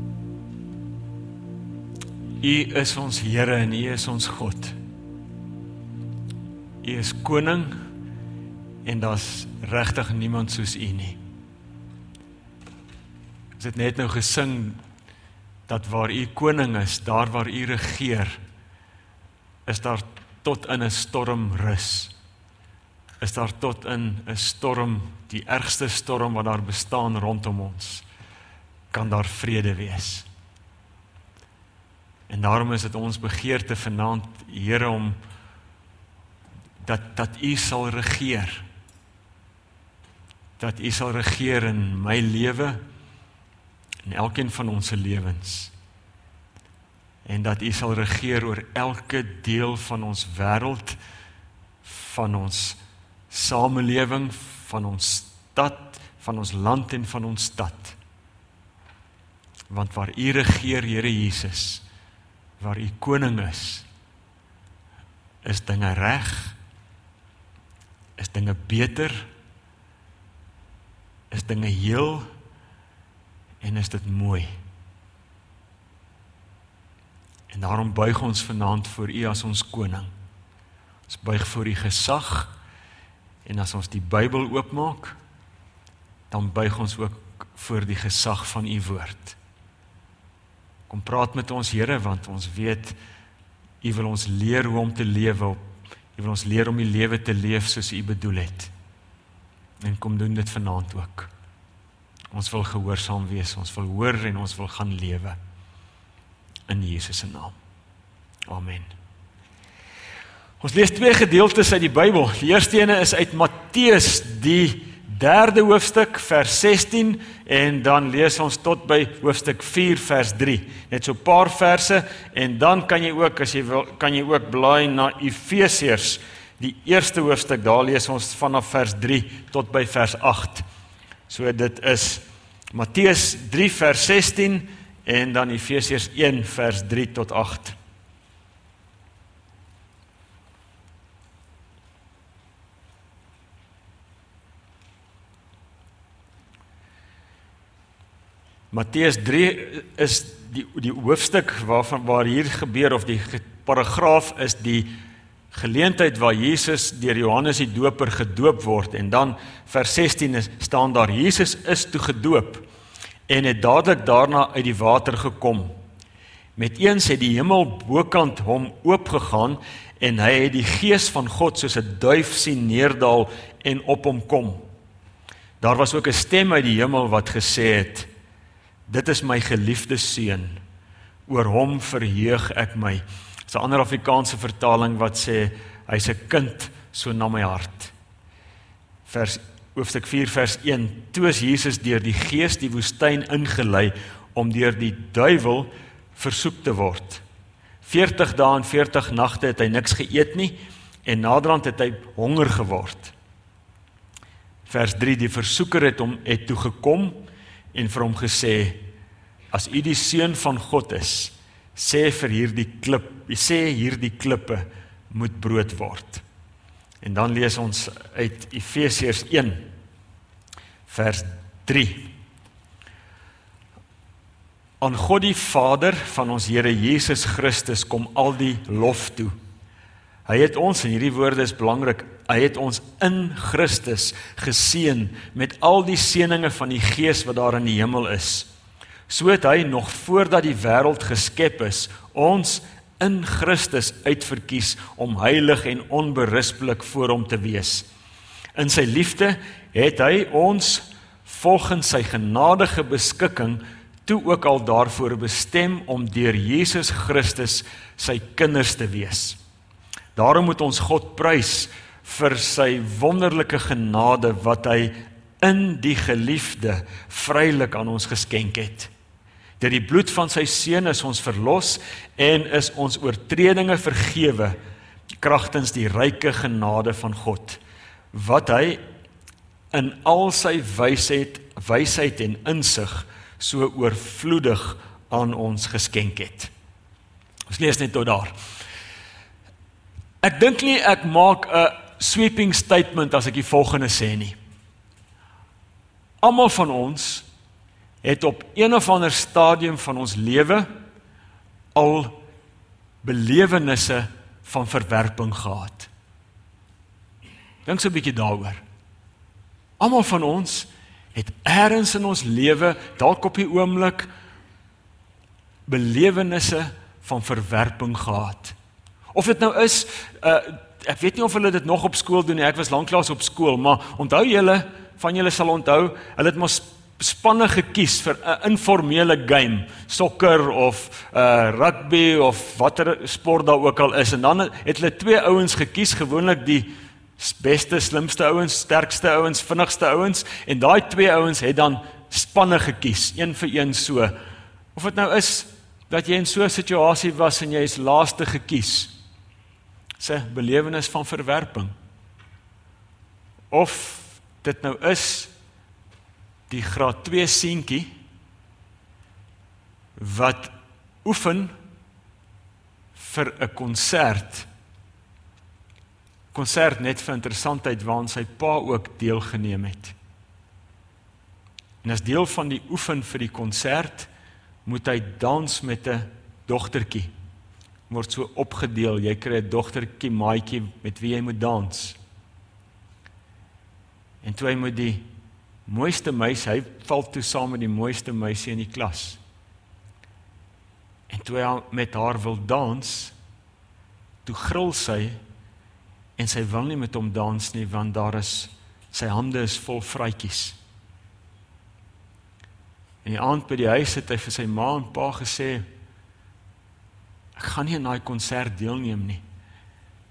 U is ons Here en U is ons God. U is koning en daar's regtig niemand soos U nie. Ons het net nou gesing dat waar U koning is, daar waar U regeer, is daar tot in 'n storm rus. Is daar tot in 'n storm, die ergste storm wat daar bestaan rondom ons, kan daar vrede wees. En daarom is dit ons begeerte vanaand, Here, om dat dat U sal regeer. Dat U sal regeer in my lewe en elkeen van ons se lewens. En dat U sal regeer oor elke deel van ons wêreld, van ons samelewing, van ons stad, van ons land en van ons stad. Want waar U regeer, Here Jesus, waar u koning is is dinge reg is dinge beter is dinge heel en is dit mooi en daarom buig ons vanaand voor u as ons koning ons buig voor u gesag en as ons die Bybel oopmaak dan buig ons ook voor die gesag van u woord Kom praat met ons Here want ons weet U wil ons leer hoe om te lewe. U wil ons leer om die lewe te leef soos U bedoel het. En kom doen dit vanaand ook. Ons wil gehoorsaam wees, ons wil hoor en ons wil gaan lewe in Jesus se naam. Amen. Ons lees twee gedeeltes uit die Bybel. Die eerste een is uit Matteus die derde hoofstuk vers 16 en dan lees ons tot by hoofstuk 4 vers 3. Net so 'n paar verse en dan kan jy ook as jy wil kan jy ook blaai na Efesiërs die eerste hoofstuk. Daar lees ons vanaf vers 3 tot by vers 8. So dit is Matteus 3 vers 16 en dan Efesiërs 1 vers 3 tot 8. Matteus 3 is die die hoofstuk waarvan waar hier gebeur of die paragraaf is die geleentheid waar Jesus deur Johannes die Doper gedoop word en dan vers 16 is, staan daar Jesus is toe gedoop en het dadelik daarna uit die water gekom. Met eens het die hemel bokant hom oopgegaan en hy het die gees van God soos 'n duif sien neerdal en op hom kom. Daar was ook 'n stem uit die hemel wat gesê het: Dit is my geliefde seun. Oor hom verheug ek my. Dis 'n ander Afrikaanse vertaling wat sê hy's 'n kind so na my hart. Vers hoofstuk 4 vers 1. Toe is Jesus deur die Gees die woestyn ingelei om deur die duiwel versoek te word. 40 dae en 40 nagte het hy niks geëet nie en naderhand het hy honger geword. Vers 3 die versoeker het hom het toe gekom en vir hom gesê as u die seun van God is sê vir hierdie klip sê hierdie klippe moet brood word. En dan lees ons uit Efesiërs 1 vers 3 aan God die Vader van ons Here Jesus Christus kom al die lof toe. Hy het ons en hierdie woorde is belangrik Hy het ons in Christus geseën met al die seënings van die Gees wat daar in die hemel is. So het hy nog voordat die wêreld geskep is, ons in Christus uitverkies om heilig en onberispelik voor hom te wees. In sy liefde het hy ons volgens sy genadige beskikking toe ook al daarvoor bestem om deur Jesus Christus sy kinders te wees. Daarom moet ons God prys vir sy wonderlike genade wat hy in die geliefde vrylik aan ons geskenk het. Deur die bloed van sy seun is ons verlos en is ons oortredinge vergewe kragtens die ryke genade van God wat hy in al sy wysheid wysheid en insig so oorvloedig aan ons geskenk het. Ons lees net tot daar. Ek dink nie ek maak 'n sweeping statement as ek die volgende sê nie. Almal van ons het op een of ander stadium van ons lewe al belewennisse van verwerping gehad. Dink so 'n bietjie daaroor. Almal van ons het eers in ons lewe dalk op die oomblik belewennisse van verwerping gehad. Of dit nou is uh ek weet nie of hulle dit nog op skool doen nie. Ek was lanklaas op skool, maar onthou julle van julle sal onthou, hulle het mos spanne gekies vir 'n informele game, sokker of uh rugby of watter sport daar ook al is en dan het hulle twee ouens gekies, gewoonlik die beste, slimste ouens, sterkste ouens, vinnigste ouens en daai twee ouens het dan spanne gekies, een vir een so. Of dit nou is dat jy in so 'n situasie was en jy is laaste gekies. Sê belewenis van verwerping. Of dit nou is die graad 2 seentjie wat oefen vir 'n konsert konsert net vir interessantheid waaraan sy pa ook deelgeneem het. En as deel van die oefen vir die konsert moet hy dans met 'n dogtertjie. Word so opgedeel, jy kry 'n dogtertjie maatjie met wie jy moet dans. En toe hy moet die mooiste meisie, hy val toe saam met die mooiste meisie in die klas. En toe hy met haar wil dans, toe gril sy en sy wil nie met hom dans nie want daar is sy hande is vol vrytjies. En die aand by die huis het hy vir sy ma en pa gesê ek gaan nie aan daai konsert deelneem nie.